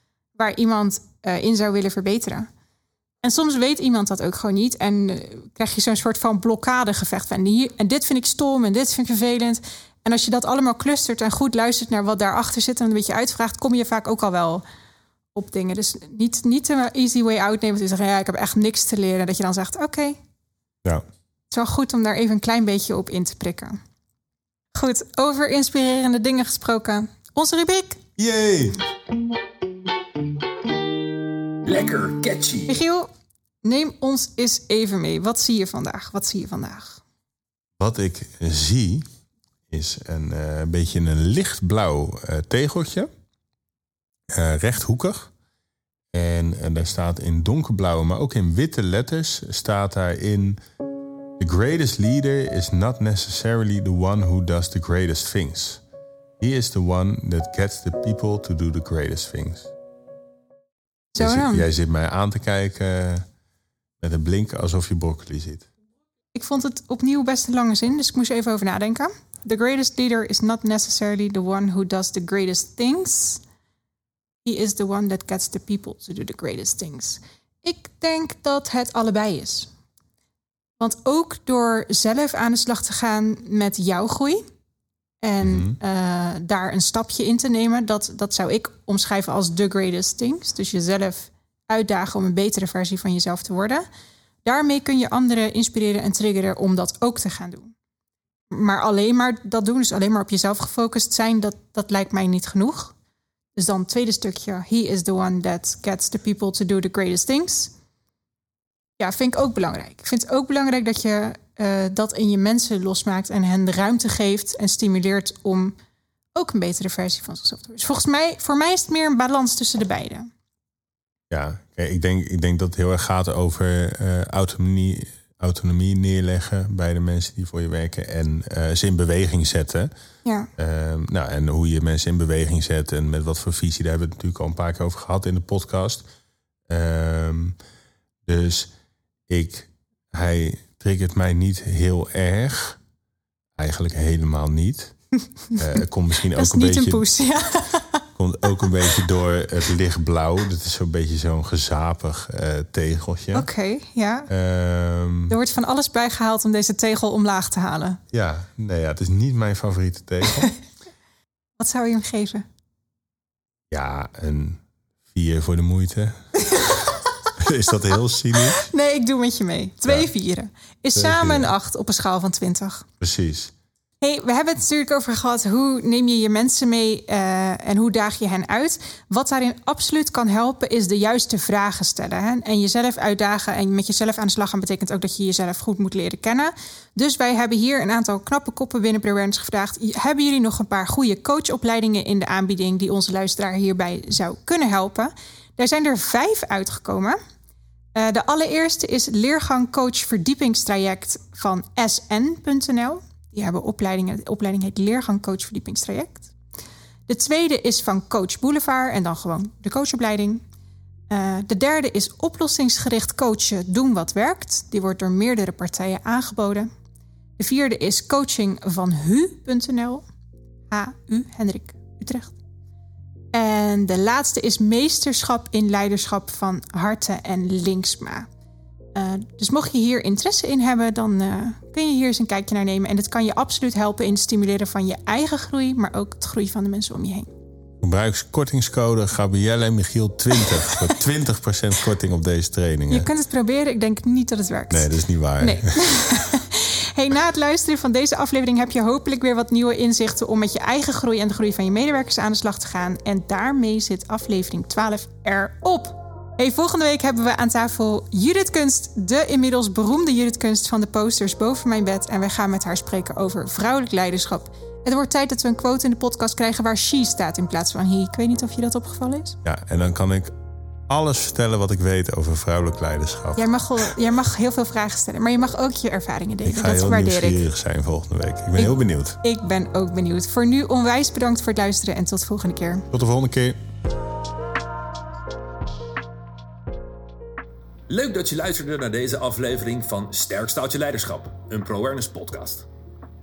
waar iemand uh, in zou willen verbeteren. En soms weet iemand dat ook gewoon niet. En uh, krijg je zo'n soort van blokkadegevecht. Van hier, en dit vind ik stom en dit vind ik vervelend. En als je dat allemaal clustert en goed luistert naar wat daarachter zit... en een beetje uitvraagt, kom je vaak ook al wel op dingen. Dus niet, niet de easy way out nemen. Dus zeggen, ja, ik heb echt niks te leren. Dat je dan zegt, oké. Okay, ja. Het is wel goed om daar even een klein beetje op in te prikken. Goed, over inspirerende dingen gesproken. Onze rubriek. Yay! Lekker catchy. Michiel, neem ons eens even mee. Wat zie je vandaag? Wat zie je vandaag? Wat ik zie is een uh, beetje een lichtblauw uh, tegeltje. Uh, rechthoekig. En, en daar staat in donkerblauwe, maar ook in witte letters staat daarin... The greatest leader is not necessarily the one who does the greatest things. He is the one that gets the people to do the greatest things. Zo jij, zit, jij zit mij aan te kijken met een blink alsof je broccoli ziet. Ik vond het opnieuw best een lange zin, dus ik moest even over nadenken. The greatest leader is not necessarily the one who does the greatest things. He is the one that gets the people to do the greatest things. Ik denk dat het allebei is. Want ook door zelf aan de slag te gaan met jouw groei en Mhm. uh, daar een stapje in te nemen, dat, dat zou ik omschrijven als the greatest things. Dus jezelf uitdagen om een betere versie van jezelf te worden. Daarmee kun je anderen inspireren en triggeren om dat ook te gaan doen. Maar alleen maar dat doen, dus alleen maar op jezelf gefocust zijn, dat, dat lijkt mij niet genoeg. Dus dan het tweede stukje, he is the one that gets the people to do the greatest things. Ja, vind ik ook belangrijk. Ik vind het ook belangrijk dat je uh, dat in je mensen losmaakt en hen de ruimte geeft en stimuleert om ook een betere versie van zichzelf te worden. Dus volgens mij, voor mij is het meer een balans tussen de beide. Ja, ik, denk, ik denk dat het heel erg gaat over uh, autonomie, autonomie neerleggen bij de mensen die voor je werken en uh, ze in beweging zetten. Ja. Uh, nou, en hoe je mensen in beweging zet en met wat voor visie, daar hebben we het natuurlijk al een paar keer over gehad in de podcast. Ehm, dus ik, hij triggert mij niet heel erg. Eigenlijk helemaal niet. Uh, komt misschien Dat ook is een niet beetje. een poes, ja. Komt ook een beetje door het lichtblauw. Dat is zo'n beetje zo'n gezapig eh, tegeltje. Oké, ja. Ehm, Er wordt van alles bijgehaald om deze tegel omlaag te halen. ja, nee, ja, het is niet mijn favoriete tegel. Wat zou je hem geven? ja, een vier voor de moeite. is dat heel cynisch? Nee, ik doe met je mee. Twee Ja. vieren. Is Twee samen een acht op een schaal van 20. Precies. Hey, we hebben het natuurlijk over gehad. Hoe neem je je mensen mee eh, en hoe daag je hen uit? Wat daarin absoluut kan helpen, is de juiste vragen stellen. Hè? En jezelf uitdagen en met jezelf aan de slag gaan, betekent ook dat je jezelf goed moet leren kennen. Dus wij hebben hier een aantal knappe koppen binnen ProAwareness gevraagd. Hebben jullie nog een paar goede coachopleidingen in de aanbieding die onze luisteraar hierbij zou kunnen helpen? Daar zijn er vijf uitgekomen. Eh, de allereerste is Leergang Coach Verdiepingstraject van sn.nl. Die hebben opleidingen. De opleiding heet Leergang Coach Verdiepingstraject. De tweede is van Coach Boulevard en dan gewoon de coachopleiding. Eh, de derde is oplossingsgericht coachen, doen wat werkt. Die wordt door meerdere partijen aangeboden. De vierde is coaching van hu.nl. H-U, Hendrik Utrecht. En de laatste is meesterschap in leiderschap van Harten en Linksma. Eh, dus mocht je hier interesse in hebben, dan eh, kun je hier eens een kijkje naar nemen. En het kan je absoluut helpen in het stimuleren van je eigen groei, maar ook het groei van de mensen om je heen. Gebruik kortingscode Gabrielle en Michiel 20 voor 20% korting op deze trainingen. Je kunt het proberen, ik denk niet dat het werkt. Nee, dat is niet waar. Nee. Na het luisteren van deze aflevering heb je hopelijk weer wat nieuwe inzichten om met je eigen groei en de groei van je medewerkers aan de slag te gaan. En daarmee zit aflevering 12 erop. Hey, volgende week hebben we aan tafel Judith Kunst, de inmiddels beroemde Judith Kunst van de posters boven mijn bed. En wij gaan met haar spreken over vrouwelijk leiderschap. Het wordt tijd dat we een quote in de podcast krijgen waar she staat in plaats van he. Ik weet niet of je dat opgevallen is. Ja, en dan kan ik alles vertellen wat ik weet over vrouwelijk leiderschap. Jij mag, jij mag heel veel vragen stellen, maar je mag ook je ervaringen delen. ik ga dat heel waardeer ik. nieuwsgierig zijn volgende week. Ik ben heel benieuwd. Ik ben ook benieuwd. Voor nu onwijs bedankt voor het luisteren en tot de volgende keer. Tot de volgende keer. Leuk dat je luisterde naar deze aflevering van Sterk Stoutje Leiderschap, een ProAwareness podcast.